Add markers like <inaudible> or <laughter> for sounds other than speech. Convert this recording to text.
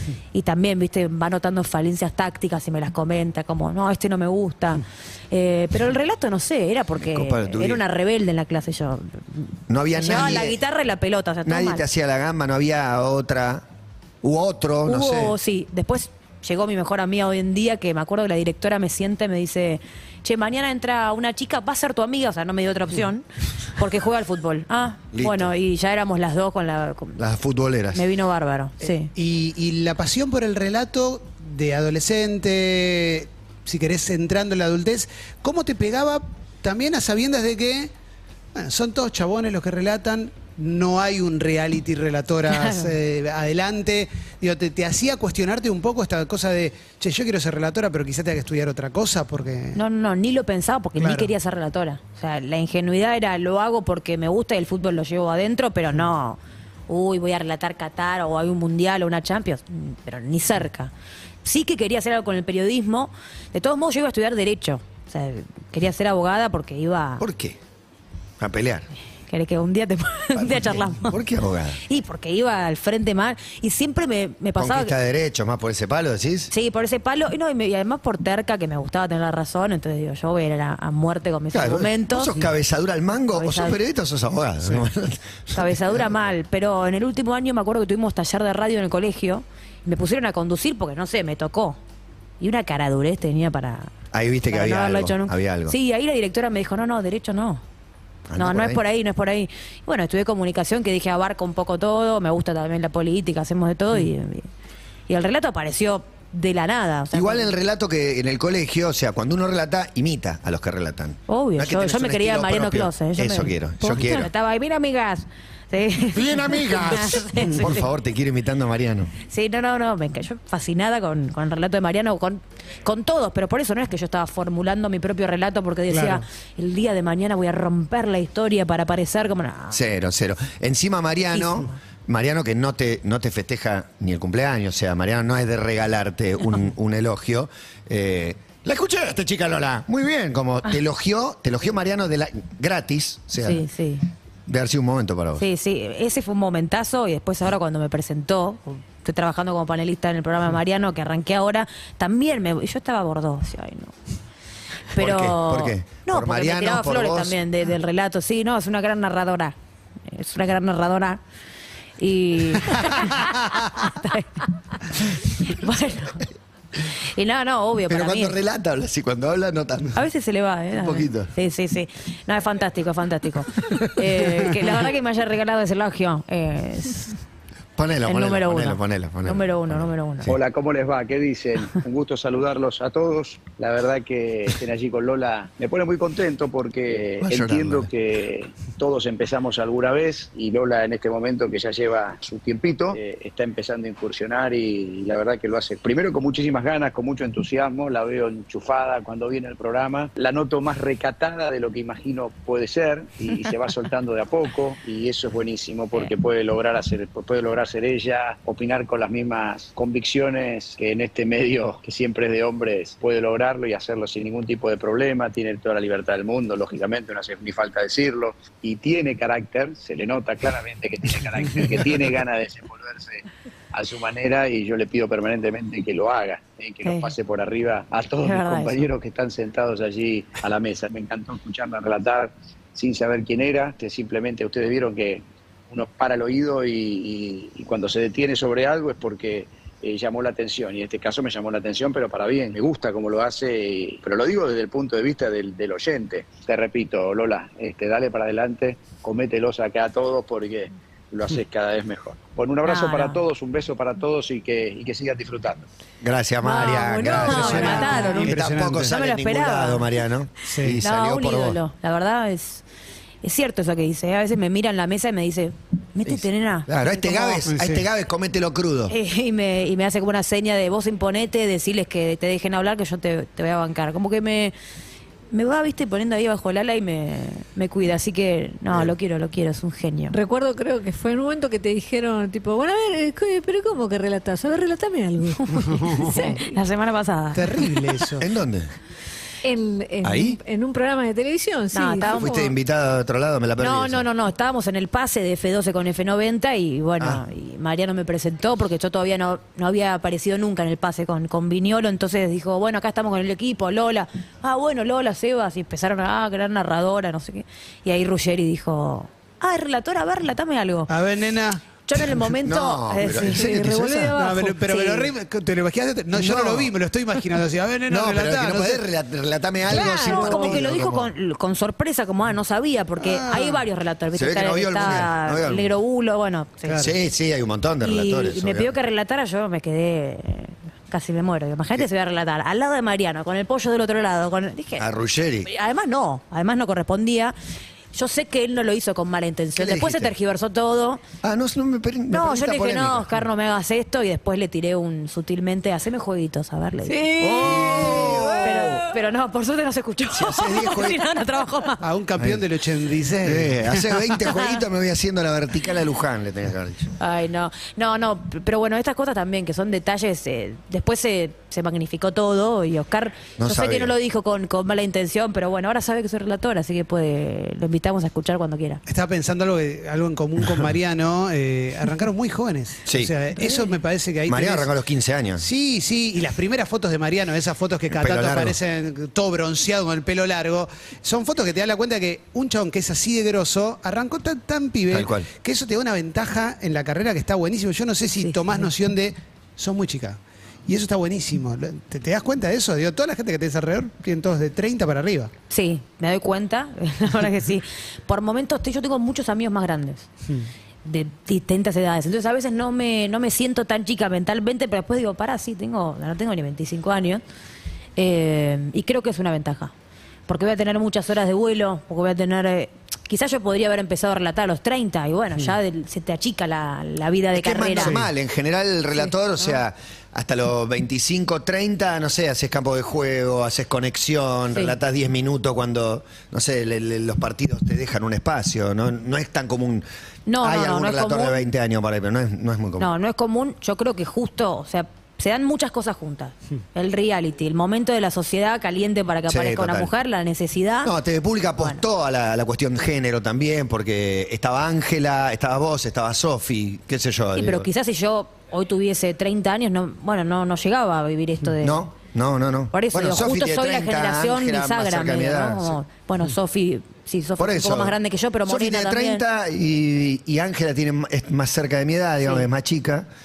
Y también, viste, va notando falencias tácticas y me las comenta, como, no, este no me gusta. Eh, pero el relato, no sé, era porque Me copa de tu era vida. una rebelde en la clase yo. No había Llevaba nadie. la guitarra y la pelota, o sea, todo nadie mal. te hacía la gamba, no había otra. U otro, no Hubo, sé. sí, después llegó mi mejor amiga hoy en día, que me acuerdo que la directora me siente y me dice, che, mañana entra una chica, va a ser tu amiga, o sea, no me dio otra opción, porque juega al fútbol. Ah, Listo. bueno, y ya éramos las dos con la... con- Las futboleras. me vino bárbaro, Eh, sí. Y, y la pasión por el relato de adolescente, si querés entrando en la adultez, ¿cómo te pegaba también a sabiendas de que bueno, son todos chabones los que relatan? No hay un reality relatoras eh, adelante. digo, te, te hacía cuestionarte un poco esta cosa de, che, yo quiero ser relatora, pero quizá tenga que estudiar otra cosa porque... No, no, no, ni lo pensaba porque ni Claro. quería ser relatora. O sea, la ingenuidad era lo hago porque me gusta y el fútbol lo llevo adentro, pero no. Uy, voy a relatar Qatar o hay un mundial o una Champions, mm, pero ni cerca. Sí que quería hacer algo con el periodismo. De todos modos, yo iba a estudiar Derecho. O sea, quería ser abogada porque iba. ¿Por qué? A pelear. Querés que un día te <laughs> un día charlamos. ¿Por qué abogada? Y porque iba al frente mal. Y siempre me, me pasaba. Conquista que- de derechos, más por ese palo, decís. Sí, por ese palo. Y, no, y, me- y además por terca, que me gustaba tener la razón. Entonces digo, yo voy a ir a, a muerte con mis Claro, ¿Vos argumentos. sos cabezadura al mango? ¿O sos Cabezad- periodista o sos abogado? Cabezadura mal. Pero en el último año me acuerdo que tuvimos taller de radio en el colegio. Y me pusieron a conducir porque, no sé, me tocó. Y una cara durez tenía para... <laughs> Ahí viste que para no había, haberlo algo, hecho nunca. había algo. Sí, ahí la directora me dijo, no, no, derecho no. Ah, no, no, es por ahí, no es por ahí. Y Bueno, estudié comunicación, que dije abarca un poco todo, me gusta también la política, hacemos de todo y, Mm. y el relato apareció de la nada. o sea, Igual el relato que en el colegio, o sea, cuando uno relata, imita a los que relatan. Obvio, No es que yo, tenés yo me un quería estilo Mariano propio. Close. ¿eh? Eso quiero, yo quiero. Estaba ahí, mira amigas. Sí. Bien, Sí, amigas. <laughs> sí, Por sí. favor, te quiero imitando a Mariano. Sí, no, no, no, me yo fascinada con, con el relato de Mariano, con, con todos, pero por eso no es que yo estaba formulando mi propio relato porque decía, Claro. el día de mañana voy a romper la historia para parecer como... No, Cero, cero. Encima Mariano, Mariano que no te, no te festeja ni el cumpleaños, o sea, Mariano no es de regalarte <laughs> un, un elogio. eh, la escuchaste, chica Lola. Muy bien, como te elogió, te elogió Mariano de la, gratis, o sea, Ah. sí, sí. de haber sido un momento para vos. Sí, sí, ese fue un momentazo y después ahora cuando me presentó, estoy trabajando como panelista en el programa de Mariano, que arranqué ahora, también me... Yo estaba bordó, decía, ay no. Pero, ¿Por qué? ¿Por qué? ¿Por No, porque Mariano, me tiraba por flores vos? también de- del relato, sí, no, es una gran narradora, es una gran narradora <laughs> y... <laughs> bueno, y no, no, obvio, Pero para mí... cuando relata, habla así, cuando habla, no tanto. A veces se le va, ¿eh? Un poquito. Sí, sí, sí. No, es fantástico, es fantástico. Eh, que la verdad que me haya regalado ese elogio eh, es Ponelo, el ponelo, número uno. ponelo, ponelo, ponelo. Número uno, número uno. Hola, ¿cómo les va? ¿Qué dicen? Un gusto saludarlos a todos. La verdad que estén allí con Lola me pone muy contento porque Va a llorar, entiendo Lola. que todos empezamos alguna vez y Lola en este momento que ya lleva su tiempito eh, está empezando a incursionar y, la verdad que lo hace primero con muchísimas ganas, con mucho entusiasmo, la veo enchufada cuando viene al programa, la noto más recatada de lo que imagino puede ser y, se va soltando de a poco y eso es buenísimo porque puede lograr hacer puede lograr ser ella, opinar con las mismas convicciones que en este medio que siempre es de hombres puede lograrlo y hacerlo sin ningún tipo de problema, tiene toda la libertad del mundo, lógicamente, no hace ni falta decirlo, y tiene carácter, se le nota claramente que tiene carácter, que tiene ganas de desenvolverse a su manera y yo le pido permanentemente que lo haga, eh, que Sí. lo pase por arriba a todos Es mis verdad eso. compañeros que están sentados allí a la mesa. Me encantó escucharla relatar sin saber quién era, que simplemente ustedes vieron que uno para el oído y, y- y cuando se detiene sobre algo es porque eh, llamó la atención. Y en este caso me llamó la atención, pero para bien, me gusta cómo lo hace, y- pero lo digo desde el punto de vista del, del oyente. Te repito, Lola, este, dale para adelante, comételos acá a todos porque <laughs> lo haces cada vez mejor. Bueno, un abrazo No, para no. todos, un beso para todos y que, y que sigas disfrutando. Gracias, Mariano. Vamos, no, gracias. me mataron, Que impresionante. tampoco No sale me lo en ningún esperaba. lado, Mariano. Sí. Y No, salió un por vos. ídolo. La verdad es, es cierto eso que dice. ¿eh? A veces me mira en la mesa y me dice, métete, nena. Claro, a este Como- Gávez, a este Sí. Gávez comételo crudo. Ah. Eh, Y me, y me hace como una seña de vos imponete, decirles que te dejen hablar, que yo te, te voy a bancar. Como que me, me va, viste, poniendo ahí bajo el ala y me, me cuida. Así que, no, lo quiero, lo quiero, es un genio. Recuerdo, creo que fue en un momento que te dijeron, tipo, bueno, a ver, eh, ¿qué- pero ¿cómo que relatás? A ver, <laughs> relatame algo. <laughs> Sí. La semana pasada. Terrible <laughs> eso. ¿En dónde? en, en- ¿Ahí? en un programa de televisión, sí. No, estábamos- ¿Fuiste invitada a otro lado? Me la perdí. No, esa. no, no, no, estábamos en el pase de F12 con F90 y bueno, Ah. y Mariano me presentó porque yo todavía no, no había aparecido nunca en el pase con, con Viñolo, entonces dijo, bueno, acá estamos con el equipo, Lola, ah, bueno, Lola, Sebas, y empezaron, ah, gran narradora, no sé qué. Y ahí Ruggeri dijo, ah, es relatora, a ver, relatame algo. A ver, nena. Yo en el momento... Ah. <laughs> <laughs> No, eh, pero sí, ¿en serio te hizo revolví esa? de No, No, abajo. pero, pero me lo Sí. re- ¿te lo imaginaste? No, yo no No. lo vi, me lo estoy imaginando así. A ver, nena, No, pero relatá, que no no sé. podés relat- relatame algo Claro, sin como que partido, lo dijo como- Con, con sorpresa, como ah, no sabía, porque Ah. hay varios relatores. Se ¿viste? ve que no vio el está mundial, no vio el- Negro Bulo, bueno. sí. Sí, sí, hay un montón de Y- relatores. Y, me obvio. pidió que relatara, yo me quedé. eh, Casi me muero. Digo, Imagínate si voy a relatar. Al lado de Ah. Mariano, con el pollo del otro lado. Con, dije, A Ruggeri. además no, además no correspondía. Yo sé que él no lo hizo con mala intención. ¿Qué le Después se dijiste? tergiversó todo. Ah, no, no me, per- me No, permita yo le dije, polémica. no, Oscar, no me hagas esto. Y después le tiré un sutilmente, haceme jueguitos, a ver, le dije. Oh. Sí. Pero, pero no, por suerte no se escuchó. haces diez Porque <laughs> si no, no trabajó más. A un campeón del 86. Eh, hace <laughs> 20 jueguitos me voy haciendo la vertical a Luján, le tenías que haber dicho. Ay, no, no, no, pero bueno, estas cosas también, que son detalles, eh, después se, se magnificó todo y Oscar, No yo sé sabía. que no lo dijo con, con mala intención, pero bueno, ahora sabe que soy relator, así que puede, lo invitamos a escuchar cuando quiera. Estaba pensando algo, que- algo en común con Mariano. eh, arrancaron muy jóvenes. Sí. O sea, eso me parece que ahí. Mariano tenés- arrancó a los 15 años. Sí, sí, y las primeras fotos de Mariano, esas fotos que cada pelo tanto largo. aparecen todo bronceado con el pelo largo, son fotos que te dan la cuenta que un chabón que es así de grosso arrancó tan, tan pibe Tal cual. que eso te da una ventaja en la carrera que está buenísimo. Yo no sé si tomás noción de son muy chica. Y eso está buenísimo. Lo- ¿Te, te das cuenta de eso? Digo, toda la gente que tenés alrededor tienen todos de 30 para arriba. Sí, me doy cuenta, <laughs> la verdad que sí. Por momentos te- yo tengo muchos amigos más grandes. De distintas edades. Entonces a veces no me, no me siento tan chica mentalmente, pero después digo, pará, sí, tengo, no tengo ni 25 años. Eh, y creo que es una ventaja. Porque voy a tener muchas horas de vuelo, porque voy a tener. eh, quizás yo podría haber empezado a relatar a los 30, y bueno, ya del- se te achica la, la vida de Es que es más carrera. Ah. normal, en general el relator, o sea, hasta los 25, 30, no sé, haces campo de juego, haces conexión, Sí. relatas 10 minutos cuando, no sé, le- le- los partidos te dejan un espacio, ¿no? No es tan común. No, Hay no, no, algún no es relator de común. 20 años para ahí, pero no es, no es muy común. No, no es común. Yo creo que justo, o sea, se dan muchas cosas juntas. El reality, el momento de la sociedad caliente para que Hmm. Sí, aparezca una total. mujer, la necesidad. No, TV Pública apostó a, la, a la cuestión género también, porque estaba Ángela, estaba vos, estaba Sofi, qué sé yo. sí, digo. pero quizás si yo hoy tuviese 30 años, no, bueno, no, no llegaba a vivir esto de... No, no, no, no. Por eso, Bueno, digo, Sofi justo tiene soy la 30, generación Ángela más bisagra, cerca de mi medio, edad, ¿no? sí. Hmm. Como, Bueno, Sofi, sí, Sofi Por es eso. un poco más grande que yo, pero Sofi Morena tiene también. 30 y y Ángela tiene m- es más cerca de mi edad, digamos, Sí. es más chica.